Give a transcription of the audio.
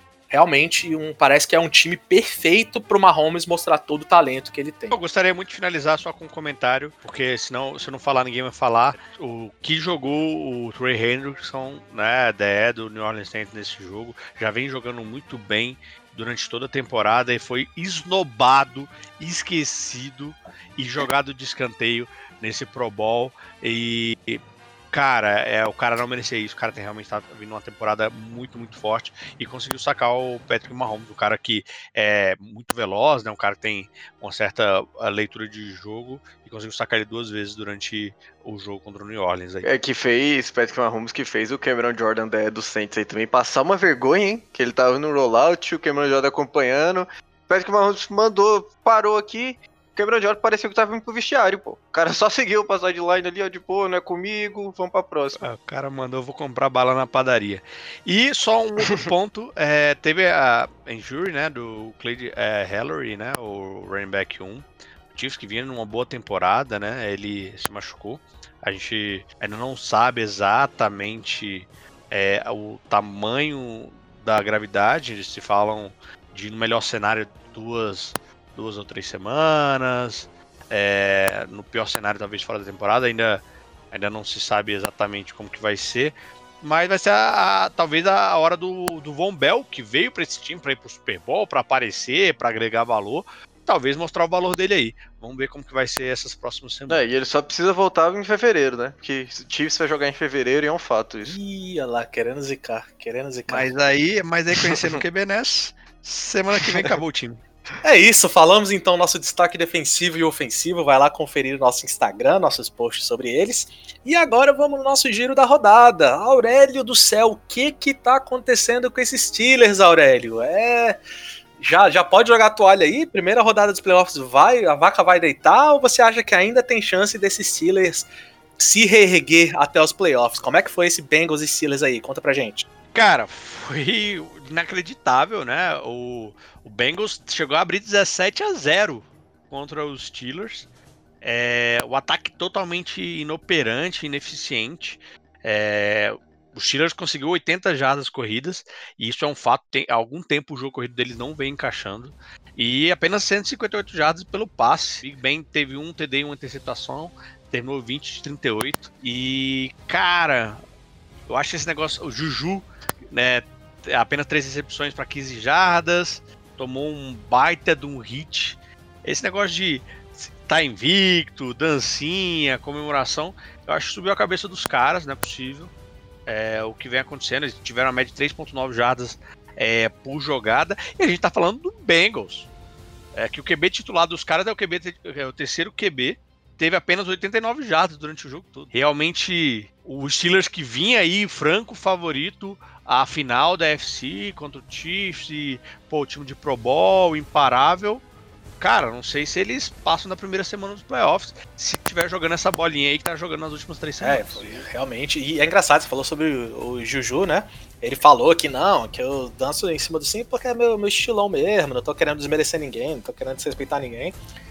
realmente um, parece que é um time perfeito pro Mahomes mostrar todo o talento que ele tem. Eu gostaria muito de finalizar só com um comentário, porque senão, se eu não falar, ninguém vai falar. O que jogou o Trey Hendrickson, né, DE do New Orleans Saints nesse jogo, já vem jogando muito bem durante toda a temporada e foi esnobado, esquecido e jogado de escanteio nesse Pro Bowl. E cara, é, o cara não merecia isso. O cara tem realmente tá vindo uma temporada muito, muito forte e conseguiu sacar o Patrick Mahomes, o cara que é muito veloz, né? Um cara que tem uma certa leitura de jogo e conseguiu sacar ele duas vezes durante o jogo contra o New Orleans. Aí. É que fez, Patrick Mahomes, que fez o Cameron Jordan da, do Saints aí também passar uma vergonha, hein? Que ele tava no rollout, o Cameron Jordan acompanhando. Patrick Mahomes mandou, parou aqui, Cameron Jordan parecia que tava indo pro vestiário, pô. O cara só seguiu pra sideline ali, ó, de pô, não é comigo, vamos pra próxima. Ah, o cara mandou, vou comprar bala na padaria. E só um outro ponto, é, teve a injury, né, do Clay é, Hallery, né, o running back 1. O Chiefs que vinha numa boa temporada, né, ele se machucou. A gente ainda não sabe exatamente é, o tamanho da gravidade, eles se falam de, no melhor cenário, duas duas ou três semanas. É, no pior cenário, talvez fora da temporada, ainda, ainda não se sabe exatamente como que vai ser. Mas vai ser a, a, talvez a hora do, do Von Bell, que veio para esse time para ir para o Super Bowl, para aparecer, para agregar valor. Talvez mostrar o valor dele aí. Vamos ver como que vai ser essas próximas semanas. É, e ele só precisa voltar em fevereiro, né? Porque o Chiefs vai jogar em fevereiro e é um fato isso. Ih, olha lá, querendo zicar, querendo zicar. Mas aí, mas aí conhecendo o QBNES, semana que vem acabou o time. É isso, falamos então nosso destaque defensivo e ofensivo. Vai lá conferir o nosso Instagram, nossos posts sobre eles. E agora vamos no nosso giro da rodada. Aurélio do céu, o que que tá acontecendo com esses Steelers, Aurélio? É. Já, já pode jogar a toalha aí? Primeira rodada dos playoffs vai, a vaca vai deitar? Ou você acha que ainda tem chance desses Steelers se reerguer até os playoffs? Como é que foi esse Bengals e Steelers aí? Conta pra gente. Cara, foi inacreditável, né? O, o Bengals chegou a abrir 17 a 0 contra os Steelers. É, o ataque totalmente inoperante, ineficiente. É, os Steelers conseguiu 80 jardas corridas, e isso é um fato. Tem algum tempo o jogo corrido deles não vem encaixando. E apenas 158 jardas pelo passe. Big Ben teve um TD e uma interceptação, terminou 20 de 38. E, cara, eu acho esse negócio. O Juju né, apenas três recepções para 15 jardas, tomou um baita de um hit. Esse negócio de tá invicto, dancinha, comemoração, eu acho que subiu a cabeça dos caras, não é possível. É, o que vem acontecendo, eles tiveram a média de 3.9 jardas é, por jogada, e a gente tá falando do Bengals. É que o QB titular dos caras é o QB, é o terceiro QB, teve apenas 89 jardas durante o jogo todo. Realmente, o Steelers que vinha aí franco favorito a final da FC contra o Chiefs e pô, o time de Pro Bowl imparável. Cara, não sei se eles passam na primeira semana dos playoffs, se tiver jogando essa bolinha aí que tá jogando nas últimas três é, semanas. É, realmente. E é engraçado, você falou sobre o, o Juju, né? Ele falou que não, que eu danço em cima do sim porque é meu, meu estilão mesmo, não tô querendo desmerecer ninguém, não tô querendo desrespeitar ninguém.